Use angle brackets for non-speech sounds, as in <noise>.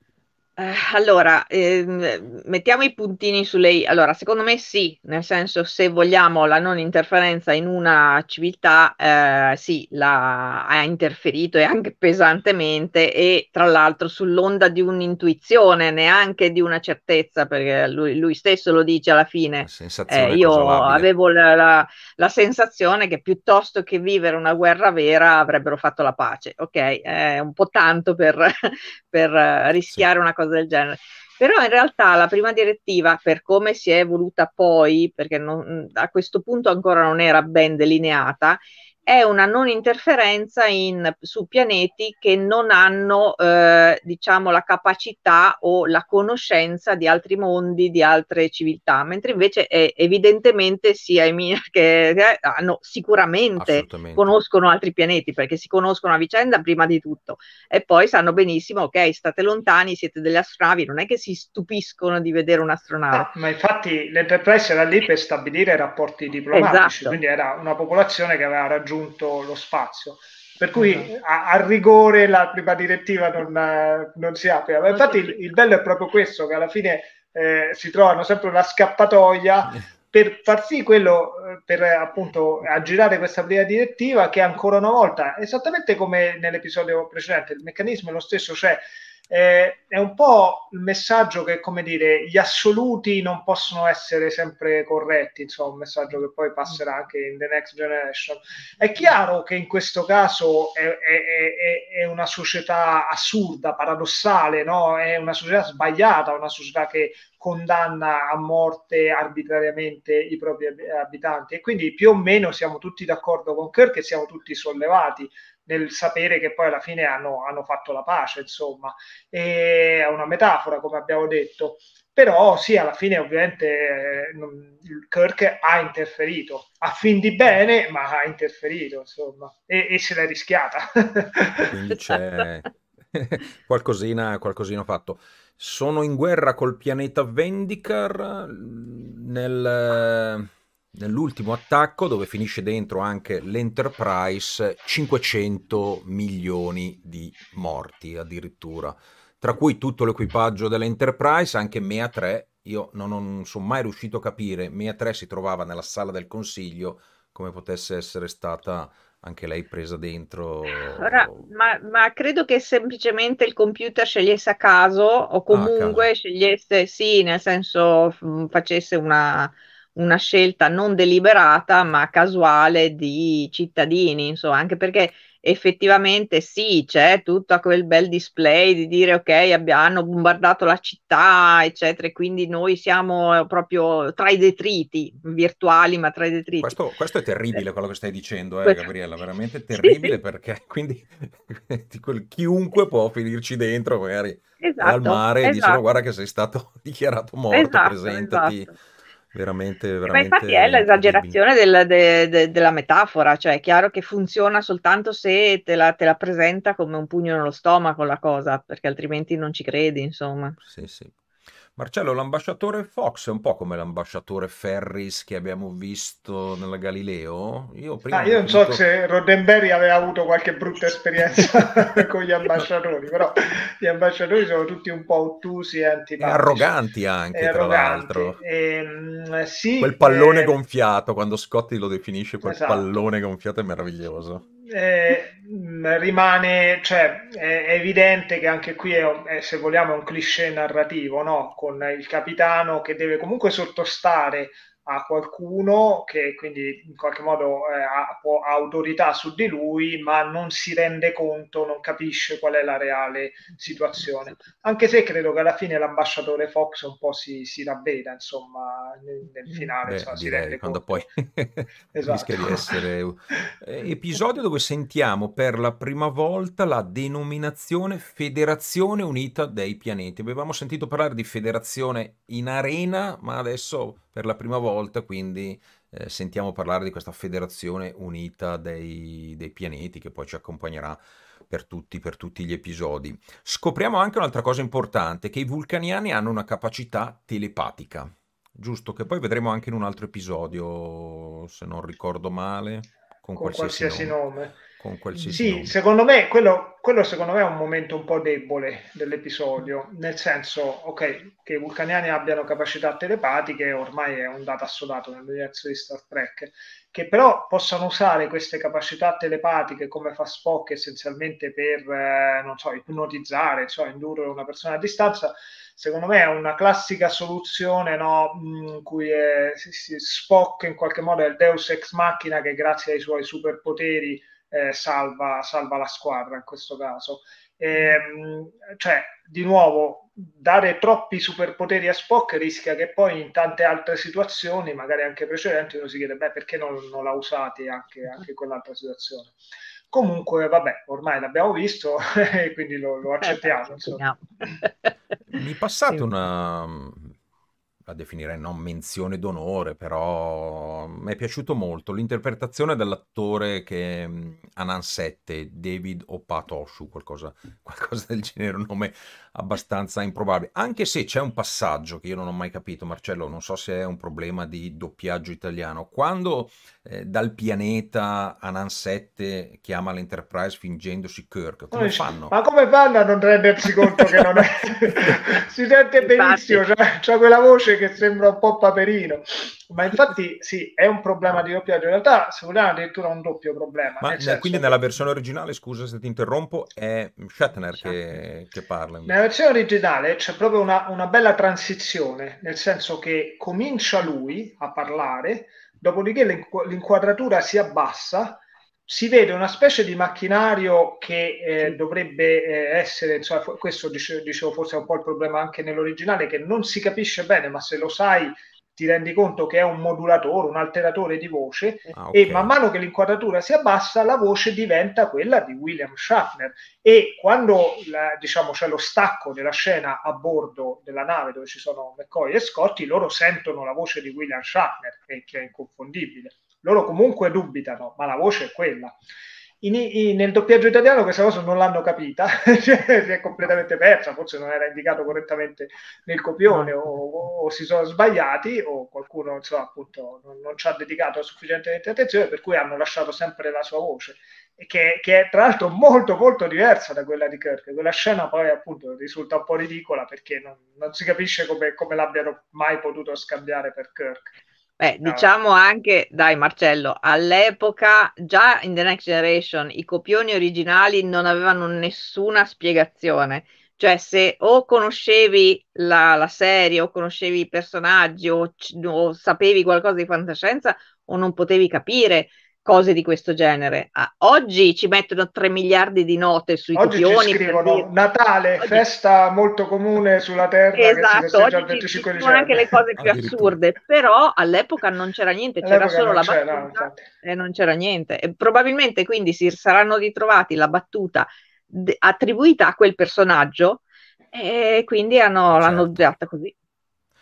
Eh, allora, ehm, mettiamo i puntini su lei. Allora, secondo me sì, nel senso se vogliamo la non interferenza in una civiltà, eh, sì, la, ha interferito e anche pesantemente e tra l'altro sull'onda di un'intuizione, neanche di una certezza, perché lui, lui stesso lo dice alla fine. Eh, io avevo la, la, la, sensazione che piuttosto che vivere una guerra vera avrebbero fatto la pace, ok? È un po' tanto per, <laughs> per rischiare sì. una cosa cosa del genere. Però in realtà la prima direttiva, per come si è evoluta poi, perché non, a questo punto ancora non era ben delineata, è una non interferenza in, su pianeti che non hanno eh, diciamo la capacità o la conoscenza di altri mondi, di altre civiltà, mentre invece è, evidentemente sia Emilia <laughs> che eh, hanno sicuramente conoscono altri pianeti perché si conoscono a vicenda prima di tutto e poi sanno benissimo ok state lontani, siete delle astronavi, non è che si stupiscono di vedere un'astronave. No, ma infatti l'Enterprise era lì per stabilire rapporti diplomatici, esatto. quindi era una popolazione che aveva raggiunto raggiunto lo spazio. Per cui uh-huh. a, a, rigore la prima direttiva non, non si apre. Ma infatti il, il, bello è proprio questo, che alla fine eh, si trovano sempre una scappatoia <laughs> per far sì quello, eh, per appunto aggirare questa prima direttiva che ancora una volta, esattamente come nell'episodio precedente, il meccanismo è lo stesso, cioè eh, è un po' il messaggio che, come dire, gli assoluti non possono essere sempre corretti, insomma, un messaggio che poi passerà anche in The Next Generation. È chiaro che in questo caso è, è, è, è una società assurda, paradossale, no? È una società sbagliata, una società che condanna a morte arbitrariamente i propri abitanti e quindi più o meno siamo tutti d'accordo con Kirk e siamo tutti sollevati nel sapere che poi alla fine hanno, hanno fatto la pace, insomma. E è una metafora, come abbiamo detto. Però sì, alla fine ovviamente eh, Kirk ha interferito, a fin di bene, ma ha interferito, insomma, e, e se l'è rischiata. Quindi <laughs> c'è <laughs> qualcosina, qualcosina fatto. Sono in guerra col pianeta Vendicar nel nell'ultimo attacco dove finisce dentro anche l'Enterprise 500 milioni di morti addirittura. Tra cui tutto l'equipaggio dell'Enterprise anche Mea 3 io non, non sono mai riuscito a capire Mea 3 si trovava nella sala del consiglio come potesse essere stata anche lei presa dentro. Ora, ma, ma, credo che semplicemente il computer scegliesse a caso o comunque ah, scegliesse, sì, nel senso facesse una, una, scelta non deliberata ma casuale di cittadini, insomma, anche perché effettivamente sì, c'è tutto quel bel display di dire ok, abbiamo bombardato la città, eccetera, e quindi noi siamo proprio tra i detriti virtuali, ma tra i detriti. Questo, questo è terribile quello che stai dicendo, eh, Gabriella, veramente <laughs> terribile perché <laughs> quindi <laughs> chiunque può finirci dentro magari esatto, al mare esatto. e dice no, guarda che sei stato dichiarato morto, esatto, presentati. Esatto veramente, veramente Ma infatti è l'esagerazione del, de, de, della metafora, cioè è chiaro che funziona soltanto se te la, te la, presenta come un pugno nello stomaco la cosa, perché altrimenti non ci credi, insomma. Sì, sì. Marcello, l'ambasciatore Fox è un po' come l'ambasciatore Ferris che abbiamo visto nella Galileo. Io, prima ah, io non so se Roddenberry aveva avuto qualche brutta esperienza <laughs> con gli ambasciatori, però gli ambasciatori sono tutti un po' ottusi e antipatici. E arroganti anche, e tra l'altro. E, ehm, sì, quel pallone eh... gonfiato, quando Scotti lo definisce, quel esatto. pallone gonfiato è meraviglioso eh, rimane, cioè, è, è, evidente che anche qui è, è, se vogliamo, un cliché narrativo, no? Con il capitano che deve comunque sottostare a qualcuno che quindi in qualche modo eh, ha, ha, autorità su di lui, ma non si rende conto, non capisce qual è la reale situazione. Anche se credo che alla fine l'ambasciatore Fox un po' si, si ravveda, insomma, nel, nel mm. finale, Beh, insomma, si rende quando conto. poi <laughs> esatto. rischia di essere <laughs> eh, episodio dove sentiamo per la prima volta la denominazione Federazione Unita dei Pianeti. Avevamo sentito parlare di federazione in arena, ma adesso per la prima volta, quindi eh, sentiamo parlare di questa federazione unita dei, dei, pianeti che poi ci accompagnerà per tutti, per tutti gli episodi. Scopriamo anche un'altra cosa importante, che i vulcaniani hanno una capacità telepatica, giusto? Che poi vedremo anche in un altro episodio, se non ricordo male, con, con qualsiasi, qualsiasi nome. nome con qualsiasi sì, nome. secondo me quello, quello, secondo me è un momento un po' debole dell'episodio, nel senso, ok, che i vulcaniani abbiano capacità telepatiche ormai è un dato assodato nell'universo di Star Trek, che però possano usare queste capacità telepatiche come fa Spock essenzialmente per, eh, non so, ipnotizzare, cioè indurre una persona a distanza, secondo me è una classica soluzione no, in cui è, Spock in qualche modo è il deus ex machina che grazie ai suoi superpoteri eh, salva, salva, la squadra in questo caso. E, ehm, cioè, di nuovo, dare troppi superpoteri a Spock rischia che poi in tante altre situazioni, magari anche precedenti, uno si chiede, beh, perché non, non l'ha usati anche, anche in quell'altra situazione? Comunque, vabbè, ormai l'abbiamo visto <laughs> e quindi lo, lo accettiamo. Eh, Mi passate una la definirei non menzione d'onore, però mi è piaciuto molto l'interpretazione dell'attore che mh, Anan 7, David Opatoshu, qualcosa, <laughs> qualcosa del genere, un nome abbastanza improbabile. Anche se c'è un passaggio che io non ho mai capito, Marcello, non so se è un problema di doppiaggio italiano. Quando eh, dal pianeta Anan 7 chiama l'Enterprise fingendosi Kirk, come fanno? Ma come fanno a non rendersi conto che non è... <laughs> si sente benissimo, c'ha, c'ha quella voce che sembra un po' paperino. Ma infatti sì, è un problema di doppiaggio. In realtà, se vogliamo, addirittura un doppio problema. Ma nel quindi nella versione originale, scusa se ti interrompo, è Shatner che, che, parla. Invece. Nella versione originale c'è proprio una, una bella transizione, nel senso che comincia lui a parlare, dopodiché l'inquadratura si abbassa si vede una specie di macchinario che eh, dovrebbe eh, essere, insomma, questo dicevo, dicevo forse è un po' il problema anche nell'originale, che non si capisce bene, ma se lo sai ti rendi conto che è un modulatore, un alteratore di voce ah, okay. e man mano che l'inquadratura si abbassa la voce diventa quella di William Shatner e quando la, diciamo c'è lo stacco della scena a bordo della nave dove ci sono McCoy e Scotti loro sentono la voce di William Shatner che, che è inconfondibile loro comunque dubitano, ma la voce è quella. In, in, nel doppiaggio italiano questa cosa non l'hanno capita, <laughs> cioè, si è completamente persa, forse non era indicato correttamente nel copione o, o, o si sono sbagliati o qualcuno insomma, appunto, non, non, ci ha dedicato sufficientemente attenzione per cui hanno lasciato sempre la sua voce, che, che, è tra l'altro molto molto diversa da quella di Kirk. Quella scena poi appunto risulta un po' ridicola perché non, non si capisce come, come l'abbiano mai potuto scambiare per Kirk. Beh, diciamo anche, dai Marcello, all'epoca già in The Next Generation i copioni originali non avevano nessuna spiegazione, cioè se o conoscevi la, la serie o conoscevi i personaggi o, o sapevi qualcosa di fantascienza o non potevi capire cose di questo genere. Ah, oggi ci mettono 3 miliardi di note sui oggi copioni. Ci scrivono dire... Natale, oggi... festa molto comune sulla Terra esatto, oggi il 25 ci dicembre. anche le cose più assurde, però all'epoca non c'era niente, c'era solo la battuta e non c'era niente. E probabilmente quindi si saranno ritrovati la battuta d- attribuita a quel personaggio e quindi hanno, certo. l'hanno usata così.